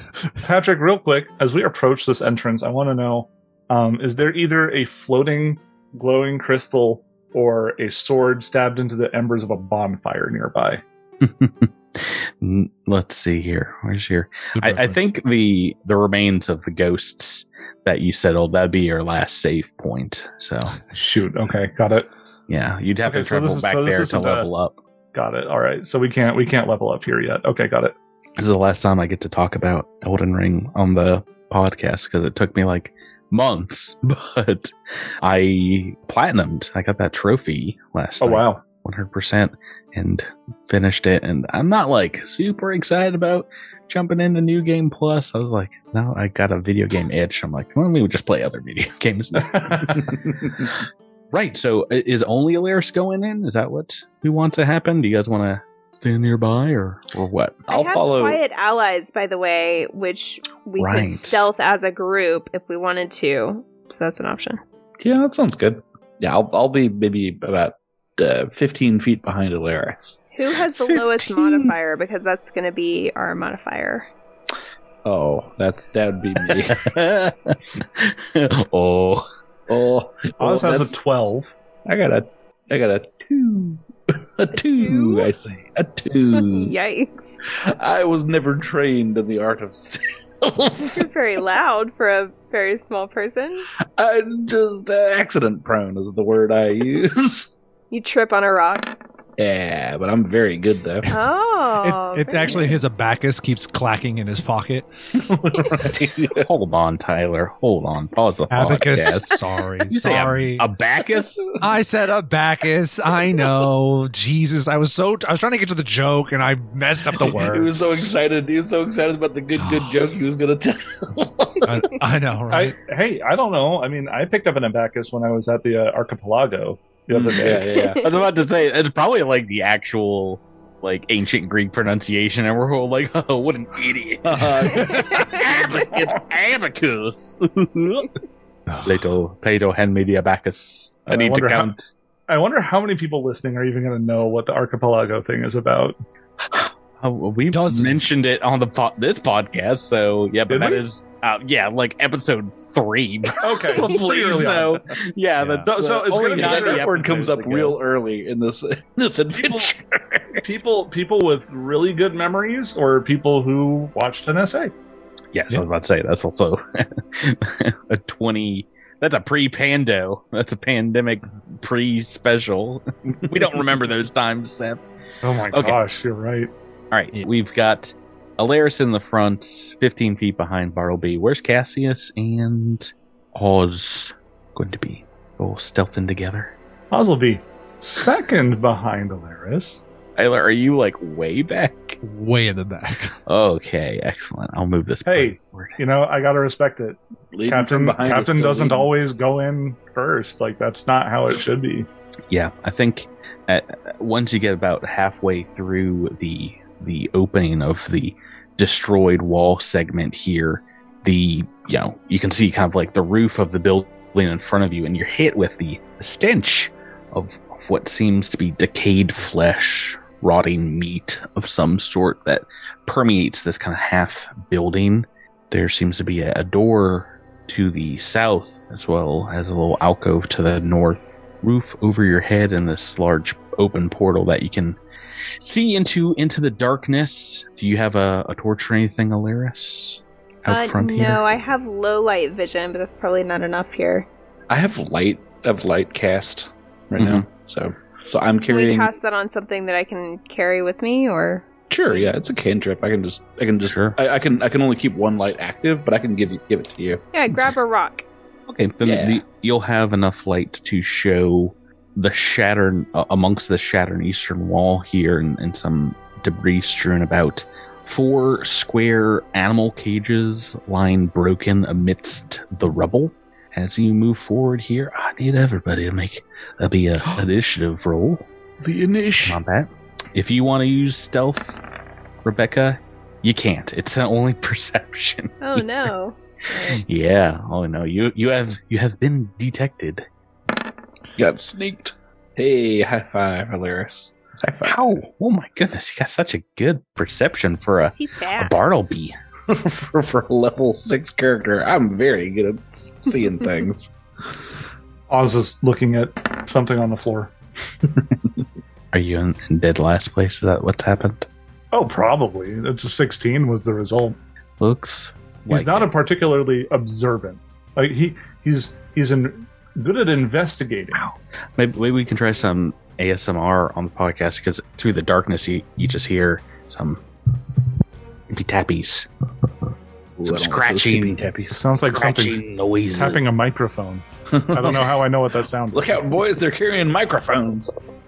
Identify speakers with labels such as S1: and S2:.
S1: Patrick, real quick, as we approach this entrance, I want to know um, is there either a floating, glowing crystal or a sword stabbed into the embers of a bonfire nearby?
S2: N- Let's see here. Where's your? I, I think the the remains of the ghosts that you settled that'd be your last save point. So
S1: Shoot. Okay, got it.
S2: yeah, you'd have
S1: Okay,
S2: to
S1: so this
S2: travel
S1: is-
S2: back
S1: so this
S2: there to
S1: isn't a-
S2: level up.
S1: Got it. All right. So we can't we can't level up here yet. Okay, got it.
S2: This is the last time I get to talk about Elden Ring on the podcast because it took me like months, but I platinumed. I got that trophy last
S1: Oh
S2: night.
S1: wow.
S2: 100% and finished it and i'm not like super excited about jumping into new game plus i was like no i got a video game itch i'm like well, let me just play other video games right so i- is only Alaris going in is that what we want to happen do you guys want to stand nearby or or what
S3: I'll
S4: I have
S3: follow.
S4: Quiet Allies, by the way, which we
S2: Right.
S4: could stealth as a group if we wanted to. So that's an option.
S3: Yeah, that sounds good. Yeah, I'll, I'll be maybe about uh, 15 feet behind Alaris.
S4: Who has the lowest
S2: 15.
S4: modifier? Because that's going to be our modifier.
S3: Oh, that's that would be me.
S2: oh
S3: oh, oh,
S1: Oz has
S3: that's-
S1: a twelve.
S3: I got a, I got a two, a two.
S4: two?
S3: I say a
S2: Hmm.
S3: two.
S4: Yikes.
S3: I was never trained in the art of stealth.
S4: You're very loud for a very small person.
S3: I'm just uh, accident prone is the word I use.
S4: You trip on a rock.
S3: yeah, but I'm very good though.
S4: Oh.
S5: It's, it's
S4: very
S5: actually his
S4: nice.
S5: abacus keeps clacking in his pocket.
S2: hold on tyler hold on pause the
S5: Abacus.
S2: podcast
S5: Sorry.
S2: You say ab-
S5: sorry.
S2: abacus
S5: I said abacus. I know. Jesus. I was so, I was trying to get to the joke and I messed up the
S3: He
S5: word.
S3: was so excited. He was so excited about the good, good joke he was going to tell.
S5: I, I know, right?
S1: I hey, I don't know. I mean, I picked up an abacus when I was at the uh, archipelago the other day.
S3: Mm, yeah, yeah,
S2: I was about to say it's probably like the actual like ancient Greek pronunciation, and we're all like, "Oh, what an idiot!"
S3: Uh,
S2: Abac- it's abacus. Plato, Plato, hand me the abacus. I
S1: I
S2: need to
S1: wonder how-
S2: count.
S1: I wonder how many people listening are even going to know what the archipelago thing is about.
S2: Oh, we
S5: Dozens.
S2: mentioned it on the po- this podcast, so yeah, but
S1: Did
S2: that
S1: we?
S2: is uh, yeah, like episode three.
S1: Okay,
S2: Probably so. Yeah, the
S1: So, so it's going
S3: Only
S1: to be
S3: that
S1: better
S3: that word comes up real early in this in this adventure.
S1: people people with really good memories or people who watched an essay.
S2: Yes, I was about to say that's also a twenty. That's a pre-pando. That's a pandemic pre-special. we don't remember those times, Seth.
S1: Oh my
S2: Okay.
S1: gosh, you're right.
S2: All right, we've got Alaris in the front, fifteen feet behind Bartleby. Where's Cassius and Oz going to be? All stealthing together.
S1: Osleby, second behind Alaris.
S2: Ayla, are you like way back?
S5: Way in the back.
S2: Okay, excellent. I'll move this.
S1: Hey.
S2: part forward.
S1: You know, I gotta respect it.
S3: Leading
S1: Captain
S3: from behind is
S1: Captain
S3: still
S1: doesn't
S3: leading.
S1: always go in first. Like that's not how it should be.
S2: yeah i think at, once you get about halfway through the the opening of the destroyed wall segment here the you know you can see kind of like the roof of the building in front of you and you're hit with the stench of, of what seems to be decayed flesh rotting meat of some sort that permeates this kind of half building there seems to be a, a door to the south as well as a little alcove to the north roof over your head and this large open portal that you can see into into the darkness. Do you have a, a torch or anything, Alaris? Out
S4: Uh,
S2: front
S4: no,
S2: here?
S4: I have low light vision, but that's probably not enough here.
S3: I have light of light cast right now, so so I'm
S4: Can
S3: carrying.
S4: we cast that on something that I can carry with me, or
S3: Sure, yeah, it's a cantrip. I can just I can just
S2: Sure.
S3: I, I can I can only keep one light active, but I can give you, give it to you.
S4: yeah, grab a rock.
S2: Okay, then
S3: Yeah.
S2: the, you'll have enough light to show the shattered uh, amongst the shattered eastern wall here and, and some debris strewn about. Four square animal cages lying broken amidst the rubble. As you move forward here, I need everybody to make a be a initiative roll.
S3: The initiative.
S2: Combat. If you want to use stealth, Rebecca, you can't. It's only perception.
S4: Oh no.
S2: yeah. Oh no. You you have you have been detected.
S3: Got sneaked. Hey, high five, Alaris. High five.
S2: How? Oh my goodness, you got such a good perception for a,
S4: She's
S2: a
S4: fast.
S2: Bartleby.
S3: for, for a level six character, I'm very good at s- seeing things.
S1: Oz is looking at something on the floor.
S2: Are you in, in dead last place? Is that what's happened?
S1: Oh, probably. That's a 16 was the result.
S2: Looks.
S1: He's
S2: like
S1: not
S2: it.
S1: a particularly observant. Like he he's he's in, good at investigating.
S2: Maybe, maybe we can try some ASMR on the podcast because through the darkness, you, you just hear some tippy tappies, some
S3: Ooh, I don't want those tippy
S2: scratching,
S1: It sounds like something
S2: scratching noises.
S1: tapping a microphone. I don't know how I know what that sound.
S3: Look out, boys! They're carrying microphones.